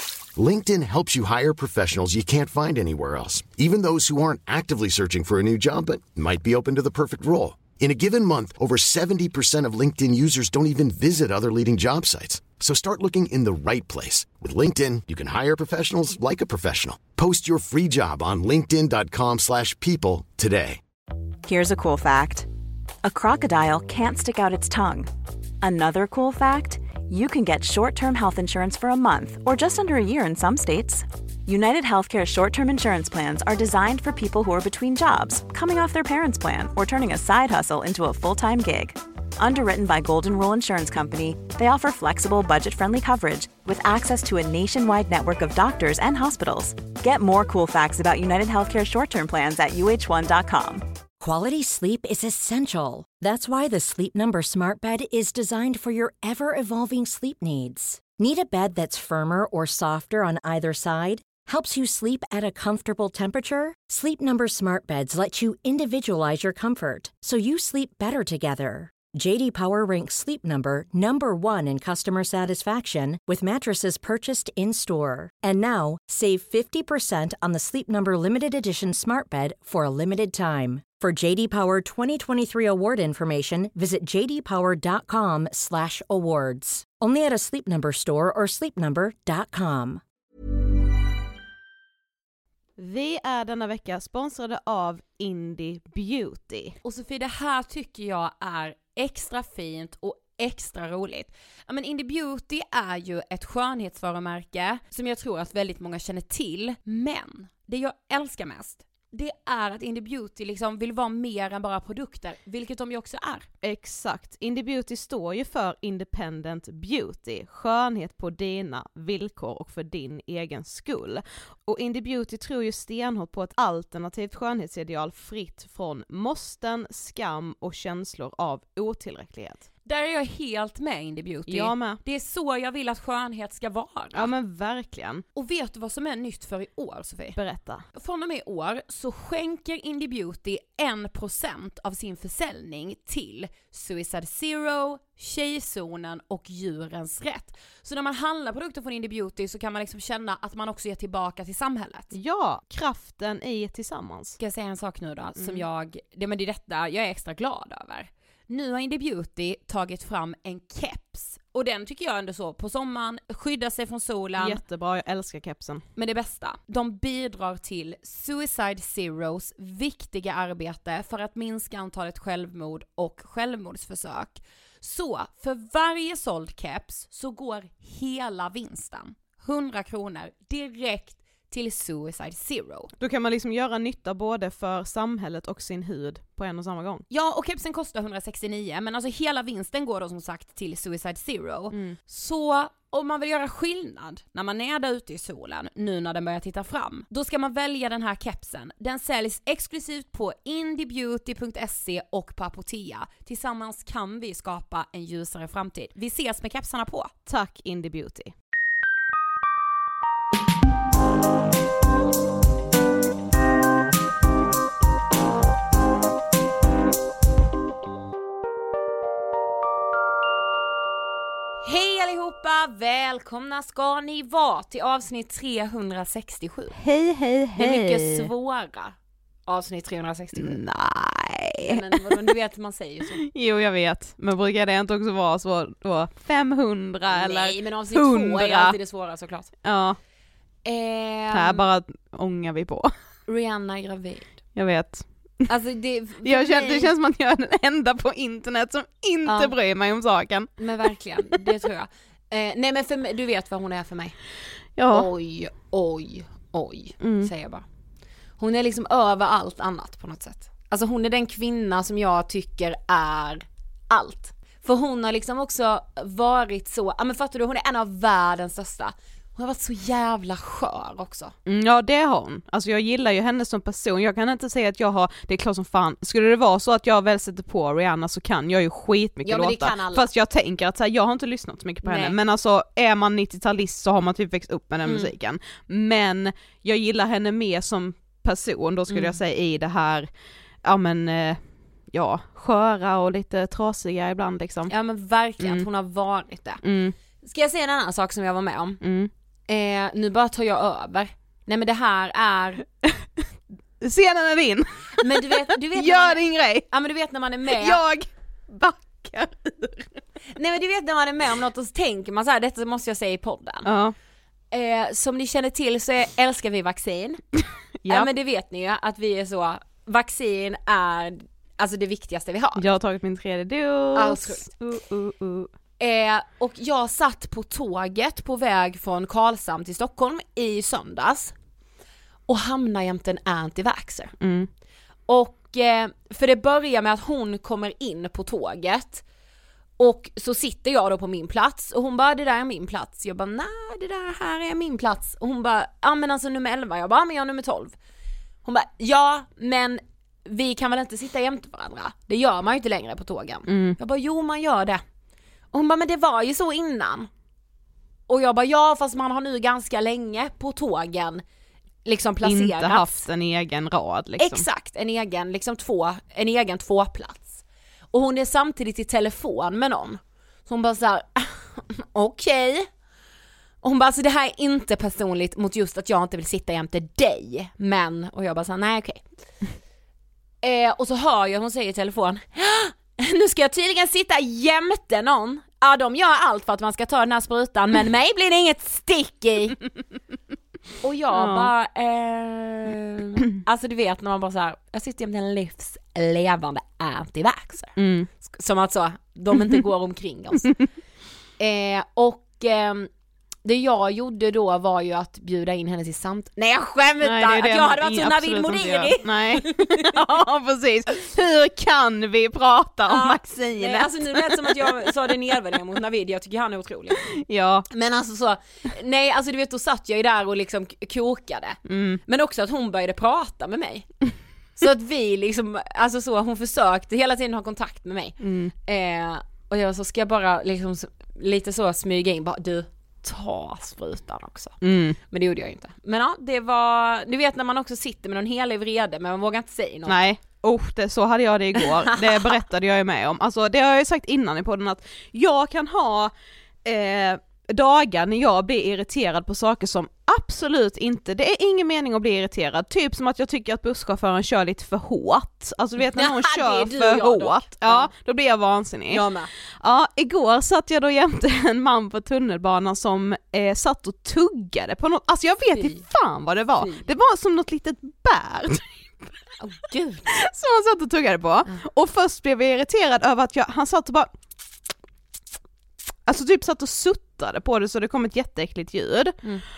LinkedIn helps you hire professionals you can't find anywhere else, even those who aren't actively searching for a new job but might be open to the perfect role. In a given month, over 70% of LinkedIn users don't even visit other leading job sites. So start looking in the right place. With LinkedIn, you can hire professionals like a professional. Post your free job on linkedin.com slash people today. Here's a cool fact. A crocodile can't stick out its tongue. Another cool fact, you can get short-term health insurance for a month or just under a year in some states. United Healthcare short-term insurance plans are designed for people who are between jobs, coming off their parents' plan, or turning a side hustle into a full-time gig. Underwritten by Golden Rule Insurance Company, they offer flexible, budget-friendly coverage with access to a nationwide network of doctors and hospitals. Get more cool facts about United Healthcare short-term plans at uh1.com. Quality sleep is essential. That's why the Sleep Number Smart Bed is designed for your ever evolving sleep needs. Need a bed that's firmer or softer on either side? Helps you sleep at a comfortable temperature? Sleep Number Smart Beds let you individualize your comfort so you sleep better together. JD Power ranks Sleep Number number 1 in customer satisfaction with mattresses purchased in-store. And now, save 50% on the Sleep Number limited edition Smart Bed for a limited time. For JD Power 2023 award information, visit jdpower.com/awards. Only at a Sleep Number store or sleepnumber.com. Vi är denna vecka sponsrade av Indie Beauty. Och Sofie, det här tycker jag är extra fint och extra roligt. Ja men Indie Beauty är ju ett skönhetsvarumärke som jag tror att väldigt många känner till, men det jag älskar mest det är att Indie Beauty liksom vill vara mer än bara produkter, vilket de ju också är. Exakt. Indie Beauty står ju för Independent Beauty, skönhet på dina villkor och för din egen skull. Och Indie Beauty tror ju stenhårt på ett alternativt skönhetsideal fritt från måsten, skam och känslor av otillräcklighet. Där är jag helt med Indie Beauty. Jag med. Det är så jag vill att skönhet ska vara. Ja men verkligen. Och vet du vad som är nytt för i år Sofie? Berätta. Från och med i år så skänker Indie Beauty 1% av sin försäljning till Suicide Zero, Tjejzonen och Djurens Rätt. Så när man handlar produkter från Indie Beauty så kan man liksom känna att man också ger tillbaka till samhället. Ja, kraften i tillsammans. Ska jag säga en sak nu då, Mm. som jag, det, men det är detta jag är extra glad över. Nu har Indie Beauty tagit fram en keps och den tycker jag ändå så på sommaren, skydda sig från solen, Jättebra, jag älskar kepsen. men det bästa, de bidrar till Suicide Zeros viktiga arbete för att minska antalet självmord och självmordsförsök. Så för varje såld keps så går hela vinsten, 100 kronor, direkt till Suicide Zero. Då kan man liksom göra nytta både för samhället och sin hud på en och samma gång. Ja, och kepsen kostar 169, men alltså hela vinsten går då som sagt till Suicide Zero. Så om man vill göra skillnad när man är där ute i solen, nu när den börjar titta fram, då ska man välja den här kepsen. Den säljs exklusivt på indiebeauty.se och på Apotea. Tillsammans kan vi skapa en ljusare framtid. Vi ses med kepsarna på! Tack Indie Beauty. Hej allihopa! Välkomna ska ni vara till avsnitt 367. Hej hej Det är mycket svåra avsnitt 367. Nej. Men vadå, du vet man säger ju så. Jo jag vet, men brukar det inte också vara så då 500 eller? Nej men avsnitt två är 100. alltid det svåra såklart. Ja, Ehm, här bara ångar vi på. Rihanna är gravid. Jag vet. Alltså det, Jag känner, det känns som att jag är den enda på internet som inte Ja. bryr mig om saken. Men verkligen, det tror jag. Eh, nej men för mig, du vet vad hon är för mig. Ja. Oj, oj, oj, Mm. säger jag bara. Hon är liksom över allt annat på något sätt. Alltså hon är den kvinna som jag tycker är allt. För hon har liksom också varit så, ja men fattar du, hon är en av världens största. Hon har varit så jävla skör också. Mm, Ja det har hon. Alltså jag gillar ju henne som person, jag kan inte säga att jag har, det är klart som fan, skulle det vara så att jag väl sätter på Rihanna så kan jag ju skitmycket Ja, låtar. Fast jag tänker att så här, jag har inte lyssnat så mycket på Nej. henne, men alltså är man 90-talist så har man typ växt upp med den Mm. musiken. Men jag gillar henne mer som person, då skulle Mm. jag säga i det här ja men, eh, ja, sköra och lite trasiga ibland liksom. Ja men verkligen, Mm. hon har varit det. Mm, Ska jag säga en annan sak som jag var med om? mm. Eh, nu bara tar jag över. Nej men det här är, Scenen är din, men du vet, du vet gör man, din grej! ja men du vet när man är med, Jag backar nej men du vet när man är med om något och så tänker man så här, detta måste jag säga i podden. Ja, Eh, som ni känner till så är, älskar vi vaccin. Ja. ja. men det vet ni ju att vi är så, vaccin är alltså det viktigaste vi har. jag har tagit min tredje dos. Alltså. Uh, uh, uh. Eh, och jag satt på tåget på väg från Karlshamn till Stockholm i söndags och hamnade jämte en anti-vaxxer. Mm. Och eh, för det börjar med att hon kommer in på tåget och så sitter jag då på min plats och hon bara det där är min plats. Jag bara nej det där här är min plats. Och hon bara ja men alltså nummer 11. Jag bara men jag är nummer 12. Hon bara ja men vi kan väl inte sitta jämte varandra? Det gör man ju inte längre på tågen. Mm. Jag bara jo man gör det. Och hon bara men det var ju så innan. Och jag bara ja fast man har nu ganska länge på tågen liksom placerat. Inte haft en egen rad liksom. Exakt, en egen, liksom två, en egen tvåplats. Och hon är samtidigt i telefon med någon. Så hon bara såhär, okej. Och hon bara, alltså det här är inte personligt mot just att jag inte vill sitta jämte dig, men, och jag bara såhär, nej okej. Eh, och så hör jag hon säger i telefon, nu ska jag tydligen sitta jämte någon. Ja de gör allt för att man ska ta den här sprutan men mig blir det inget stick i. Och jag Ja. bara, eh, alltså du vet när man bara så här, jag sitter jämte en livslevande antivaxxer. Mm. Som att så, de inte går omkring oss. Eh, och ehm, det jag gjorde då var ju att bjuda in henne till samtal. Nej jag skämtar! Nej, det är att det jag hade varit Navid. Modiri! Nej, ja precis. Hur kan vi prata om Ja, vaccinet? Nej, alltså nu lät det som att jag sa det nedvärderande mot Navid, jag tycker han är otrolig. Ja, Men alltså så, nej alltså du vet då satt jag ju där och liksom kokade. mm. Men också att hon började prata med mig. Så att vi liksom, alltså så hon försökte hela tiden ha kontakt med mig. Mm. Eh, och jag så ska jag bara liksom lite så smyga in bara du, ta sprutan också. Mm. Men det gjorde jag inte. Men ja, det var, du vet när man också sitter med någon helig vrede men man vågar inte säga något. Nej, oh, det, så hade jag det igår. Det berättade jag ju med om. Alltså det har jag ju sagt innan i podden att jag kan ha eh, dagar när jag blir irriterad på saker som absolut inte, det är ingen mening att bli irriterad, typ som att jag tycker att busschauffören kör lite för hårt, alltså du vet när någon Ja, kör för dock. hårt, ja, då blir jag vansinnig. Jag med. Ja, igår satt jag då jämte en man på tunnelbanan som eh, satt och tuggade på något, alltså jag vet inte fan vad det var, Fy. det var som något litet bär Åh gud. som han satt och tuggade på. Och först blev jag irriterad över att jag, han satt och bara Alltså typ satt och suttade på det så det kom ett jätteäckligt ljud. Mm.